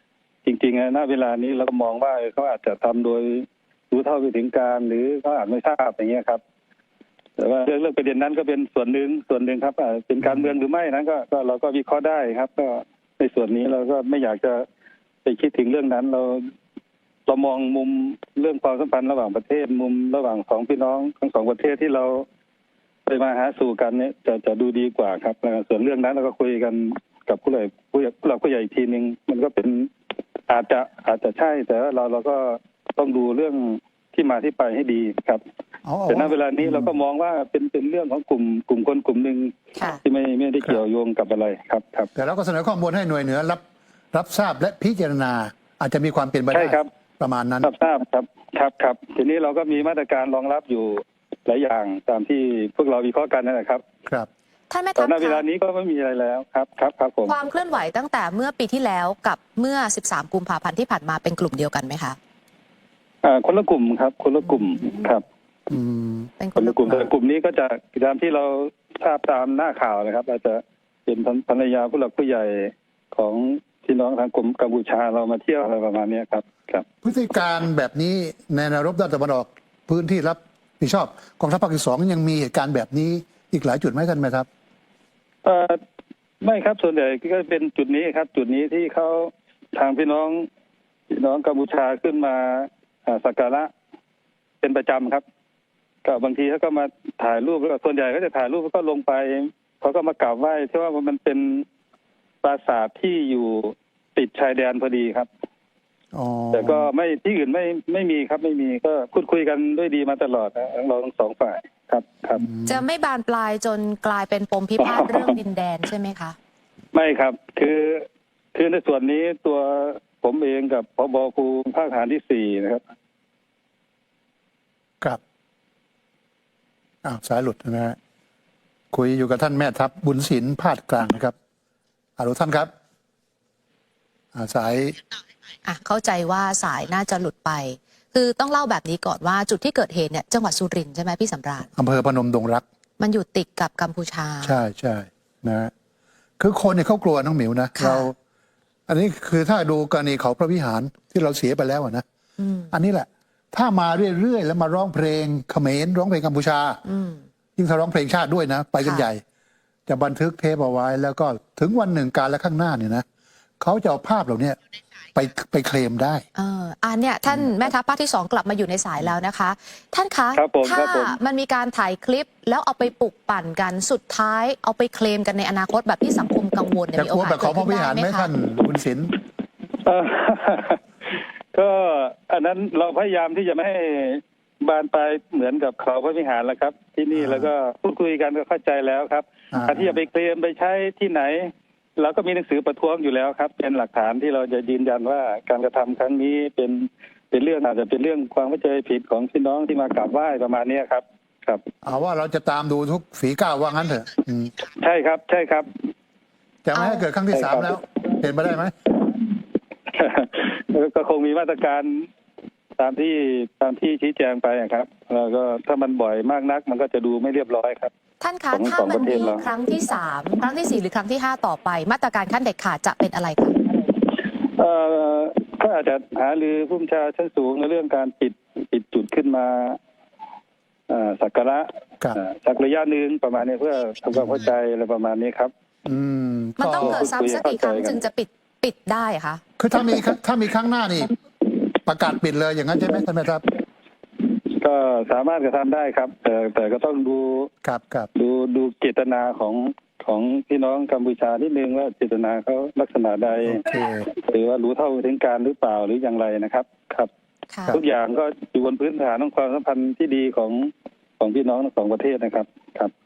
จริงๆอะณเวลานี้เราก็มองว่าเขาอาจจะทำโดยรู้เท่าไม่ถึงการ หรือเขาอาจไม่ทราบอย่างเงี้ยครับ แต่ว่าเรื่องเรื่องประเด็นนั้นก็เป็นส่วนหนึ่งส่วนหนึ่งครับเป็นการเมืองหรือไม่นั้นก็ก็เราก็วิเคราะห์ได้ครับ ก็ในส่วนนี้เราก็ไม่อยากจะไปคิดถึงเรื่องนั้นเรา เรามองมุมเรื่องความสัมพันธ์ระหว่างประเทศมุมระหว่างสองพี่น้องทั้งสองประเทศที่เราไปมาหาสู่กันเนี่ยจะจะดูดีกว่าครับแล้วส่วนเรื่องนั้นเราก็คุยกันกับผู้ใหญ่ผู้ใหญ่ผู้หลักผู้ใหญ่อีกทีหนึ่งมันก็เป็นอาจจะอาจจะใช่ แต่ว่าเราเราก็ต้องดูเรื่องที่มาที่ไปให้ดีครับๆอ๋อแต่ณเวลานี้เราก็มองว่าเป็นเป็นเรื่องของกลุ่มกลุ่มคนกลุ่มหนึ่งค่ะที่ไม่ไม่ได้เกี่ยวโยงกับอะไรครับครับ แต่เราก็เสนอข้อมูลให้หน่วยเหนือรับรับทราบและพิจารณาอาจจะมีความเป็นไปใช่ได้ครับ ประมาณนั้นรับทราบครับครับครับทีนี้เราก็มีมาตรการรองรับอยู่หลายอย่างตามที่พวกเราวิเคราะห์กันนั่นแหละครับ ครับท่านแม่แต่ทัพณเวลาคะนี้ก็ไม่มีอะไรแล้วครับครับครับผม ความเคลื่อนไหวตั้งแต่เมื่อปีที่แล้วกับเมื่อ 13 กุมภาพันธ์ที่ผ่านมาเป็นกลุ่มเดียวกันไหมคะ อ่าคนละกลุ่มครับ คนละกลุ่มครับ อืม เป็นคคนนละละกกลุ่ลุ่มมแต่กลุ่มนี้ก็จะตามที่เราทราบตามหน้าข่าวนะครับ อาจจะเป็นภรรยาผู้หลักผู้ใหญ่ของ พี่น้องทางกลุ่มกัมพูชาเรามาเที่ยวอะไรประมาณเนี้ยครับครับ พฤติการแบบนี้ในแนวรบด้านตะวันออกพื้นที่รับผิดชอบกองทัพภาคที่สองยังมีเหตุการณ์แบบนี้อีกหลายจุดไหมท่านแม่ทัพเอ่อไม่ครับส่วนใหญ่ก็เป็นจุดนี้ครับ จุดนี้ที่เขาทางพี่น้องพี่น้องกัมพูชาขึ้นมาอ่าสักการะเป็นประจำครับ ก็บางทีเขาก็มาถ่ายรูปแล้วก็ส่วนใหญ่ก็จะถ่ายรูปแล้วก็ลงไปเขาก็มากราบไหว้ที่ว่ามันเป็น ปราสาทที่อยู่ติดชายแดนพอดีครับอ๋อแต่ก็ไม่ที่อื่นไม่ไม่มีครับไม่มีก็พูดคุยกันด้วยดีมาตลอดนะเราทั้งสองฝ่ายครับครับ จะไม่บานปลายจนกลายเป็นปมพิพาทเรื่องดินแดนใช่ไหมคะ ไม่ครับคือคือในส่วนนี้ตัวผมเองกับพบครูภาคฐานที่สี่นะครับ ครับอ้าวสายหลุดนะฮะคุยอยู่กับท่านแม่ทัพบุญศิลป์พาดกลางนะครับ อารุท่านครับอ่าสายอะเข้าใจว่าสายน่าจะหลุดไป คือต้องเล่าแบบนี้ก่อนว่าจุดที่เกิดเหตุเนี่ยจังหวัดสุรินทร์ใช่ไหมพี่สำราญอำเภอพนมดงรัก มันอยู่ติดกับกัมพูชา ใช่ใช่นะฮะคือคนเนี่ยเขากลัวน้องหมิวนะค่ะเราอันนี้คือถ้าดูกรณีเขาพระวิหารที่เราเสียไปแล้วอะนะอืมอันนี้แหละ ถ้ามาเรื่อยๆ แล้วมาร้องเพลงเขมรร้องเพลงกัมพูชาอืมยิ่งถ้าร้องเพลงชาติด้วยนะ ไปกันค่ะใหญ่ จะบันทึกเทปเอาไว้ แล้วก็ถึงวันหนึ่งการและข้างหน้าเนี่ยนะเขาจะเอาภาพเหล่าเนี้ยไปไปเคลมได้เอออันเนี่ยท่านแม่ทัพภาคที่สองกลับมาอยู่ในสายแล้วนะคะ ท่านคะครับผมถ้าครับผมมันมีการถ่ายคลิปแล้วเอาไปปลุกปั่นกันสุดท้าย เอาไปเคลมกันในอนาคตแบบที่สังคมกังวลเนี่ยจะมีกโอลัวกาสแบบเขาพระวิหารไหมเกิดขึ้ท่านได้บุญศิลป์เอ่อก็อันนั้นเราพยายามที่จะไม่ให้ บานปลายเหมือนกับเขาพระวิหารแล้วครับ ที่นี่แล้วก็พูดคุยกันก็เข้าใจแล้วครับอ่า การที่จะไปเคลมไปใช้ที่ไหน เราก็มีหนังสือประท้วงอยู่แล้วครับ เป็นหลักฐานที่เราจะยืนยันว่าการกระทำครั้งนี้เป็นเป็นเรื่องอาจจะเป็นเรื่องความเข้าใจผิดของพี่น้องที่มากราบไหว้ประมาณเนี้ยครับ ครับ เอาว่าเราจะตามดูทุกฝีก้าวว่างั้นเถอะอืมใช่ครับ ใช่ครับจะไม่ให้เกิดครั้งที่ใช่สาครัมบแล้วเป็นไปได้ไหม ก็คงมีมาตรการ ตามที่ตามที่ชี้แจงไปอะครับแล้วก็ถ้ามันบ่อยมากนัก มันก็จะดูไม่เรียบร้อยครับ ท่านคะของถ้าของมัปนระเทมีศเรา ครั้งที่สามครั้งที่สี่หรือครั้งที่ห้าต่อไป มาตรการขั้นเด็ดขาดจะเป็นอะไรคะเอ่อก็อาจจะหารือผู้บัญชาชั้นสูงในเรื่องการปิดปิดจุดขึ้นมาเอ่อสักการะครับ เอ่อสักระยะหนึ่งประมาณนี้เพื่อทำความเข้าใจอะไรประมาณนี้ครับ อืมมันต้องก็เกิดซ้ำสักกี่ครั้งจึงจะปิดปิดได้อะคะ คือถ้ามีถ้ามีครั้งหน้านี่ ประกาศปิดเลยอย่างนั้นใช่ไหมท่านแม่ทัพก็สามารถกระทำได้ครับ แต่แต่ก็ต้องดูครับครับดูดูเจตนาของของพี่น้องกัมพูชานิดนึงว่าเจตนาเขาลักษณะใดโอเค หรือว่ารู้เท่าถึงการหรือเปล่าหรืออย่างไรนะครับ ครับ ค่ะ ทุกอย่างก็อยู่บนพื้นฐานของความสัมพันธ์ที่ดีของของพี่น้องทั้งสองประเทศนะครับครับ